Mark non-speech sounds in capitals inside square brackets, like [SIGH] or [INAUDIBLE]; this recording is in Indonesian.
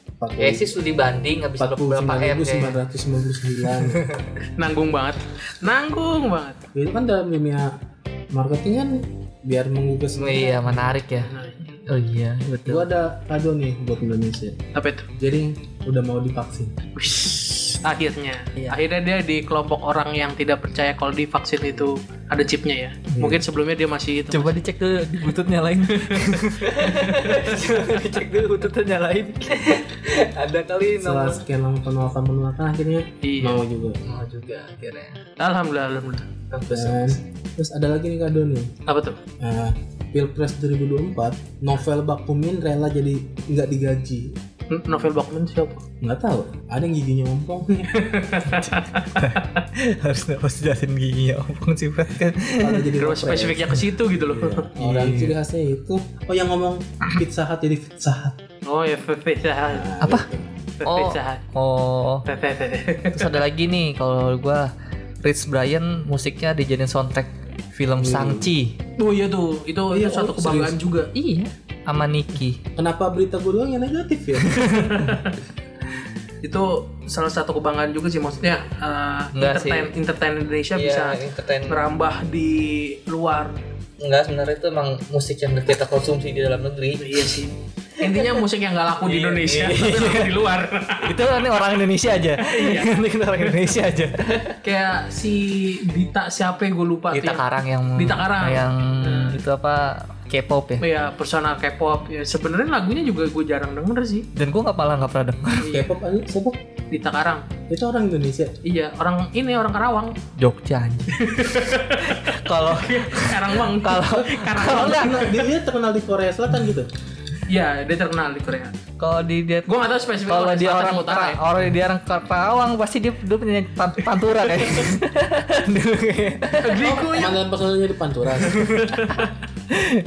pakai sih studi banding habis empat puluh berapa M ya? kayak [LAUGHS] nanggung banget. Nanggung banget. itu kan dalam dunia marketing kan biar menggugah Oh, selera. iya menarik ya Nah, oh iya Gua betul ada kado nih buat Indonesia. apa itu? Jadi udah mau divaksin. Wih, akhirnya. Iya. Akhirnya dia di kelompok orang yang tidak percaya kalau divaksin itu ada chipnya ya. Iya. Mungkin sebelumnya dia masih itu. coba dicek dulu di butut nyalain coba dicek dulu bututnya nyalain ada kali Setelah nomor sekian lama penolakan penolakan akhirnya Iya. mau juga. Oh, juga akhirnya Alhamdulillah, alhamdulillah. Dan terus ada lagi nih kado nih. Apa tuh? Eh, Pilpres 2024, novel Bakumin rela jadi nggak digaji. N- Novel Bachman siapa? nggak tahu ada yang giginya ompong [LAUGHS] [LAUGHS] harus harus jelasin giginya ompong sih Fred, kan kalau jadi Kenapa referensi. spesifiknya ke situ gitu loh. Iya. orang Iya. ciri khasnya itu oh yang ngomong pizza hut jadi pizza hut Oh ya Fefe Sahat. Nah, Apa? gitu. Fefe Oh. Sahat. oh Fefe Sahat. terus ada lagi nih kalau gua Rich Brian musiknya dijadiin soundtrack film Sangchi Oh iya tuh, itu, Iya, itu suatu oh, kebanggaan juga. iya sama Niki kenapa berita gue doang yang negatif ya Itu salah satu kebanggaan juga sih maksudnya eh, Enggak sih. entertain, entertain Iya, Indonesia bisa entertain merambah di luar. enggak sebenarnya itu emang musik yang kita konsumsi di dalam negeri Iya sih. Intinya musik yang nggak laku di Iya, Indonesia, iya. tapi laku di luar. itu ini orang Indonesia aja Iya. [LAUGHS] ini kita orang Indonesia aja Kayak si Dita siapa gue lupa Dita tuh. ya. Karang yang Iya. Dita Karang. yang Hmm. itu apa K-pop ya Ya, personal K-pop. Ya, sebenarnya lagunya juga gue jarang denger sih. dan gue nggak malah nggak pernah denger K-pop aja siapa Dita Karang. itu orang Indonesia Iya, orang ini orang Karawang. Jogja [LAUGHS] aja kalau Karawang kalau kalau Karawang. nggak dia, dia terkenal di Korea Selatan gitu Iya, dia terkenal di Korea. kalau di dia Gue gak tahu spesifik kalau di dia Selatan orang utara ya. orang dia orang Karawang pasti dia dia punya pan- pantura kayak [LAUGHS] Dulu kayak- Gliku ya. mantan personalnya di Pantura